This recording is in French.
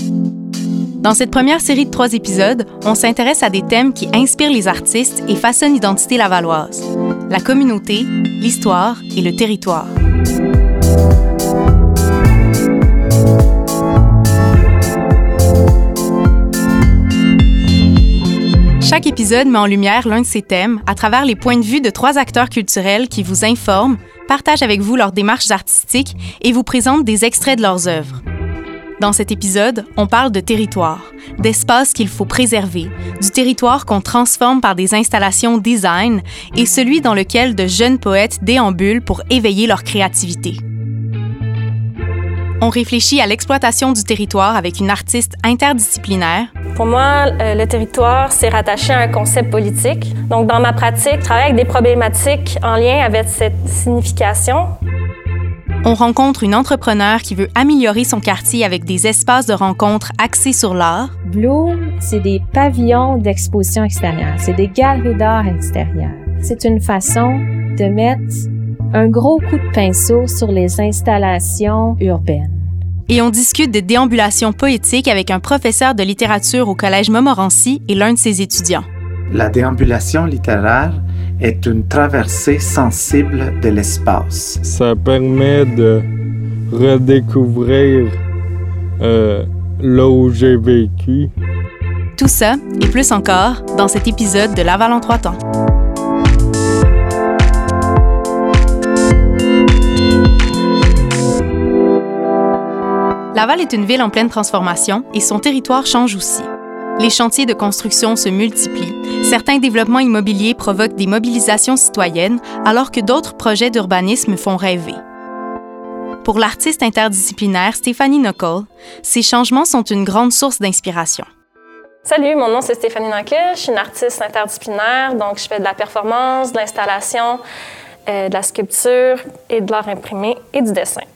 Dans cette première série de trois épisodes, on s'intéresse à des thèmes qui inspirent les artistes et façonnent l'identité lavalloise la communauté, l'histoire et le territoire. Chaque épisode met en lumière l'un de ces thèmes à travers les points de vue de trois acteurs culturels qui vous informent, partagent avec vous leurs démarches artistiques et vous présentent des extraits de leurs œuvres. Dans cet épisode, on parle de territoire, d'espace qu'il faut préserver, du territoire qu'on transforme par des installations design et celui dans lequel de jeunes poètes déambulent pour éveiller leur créativité. On réfléchit à l'exploitation du territoire avec une artiste interdisciplinaire. Pour moi, euh, le territoire, c'est rattaché à un concept politique. Donc, dans ma pratique, je travaille avec des problématiques en lien avec cette signification. On rencontre une entrepreneur qui veut améliorer son quartier avec des espaces de rencontre axés sur l'art. Bloom, c'est des pavillons d'exposition extérieure, c'est des galeries d'art extérieures. C'est une façon de mettre un gros coup de pinceau sur les installations urbaines. Et on discute de déambulation poétique avec un professeur de littérature au Collège Montmorency et l'un de ses étudiants. La déambulation littéraire est une traversée sensible de l'espace. Ça permet de redécouvrir euh, là où j'ai vécu. Tout ça et plus encore dans cet épisode de Laval en trois temps. Laval est une ville en pleine transformation et son territoire change aussi. Les chantiers de construction se multiplient. Certains développements immobiliers provoquent des mobilisations citoyennes, alors que d'autres projets d'urbanisme font rêver. Pour l'artiste interdisciplinaire Stéphanie Knuckle, ces changements sont une grande source d'inspiration. Salut, mon nom c'est Stéphanie Knuckle, je suis une artiste interdisciplinaire, donc je fais de la performance, de l'installation, euh, de la sculpture et de l'art imprimé et du dessin.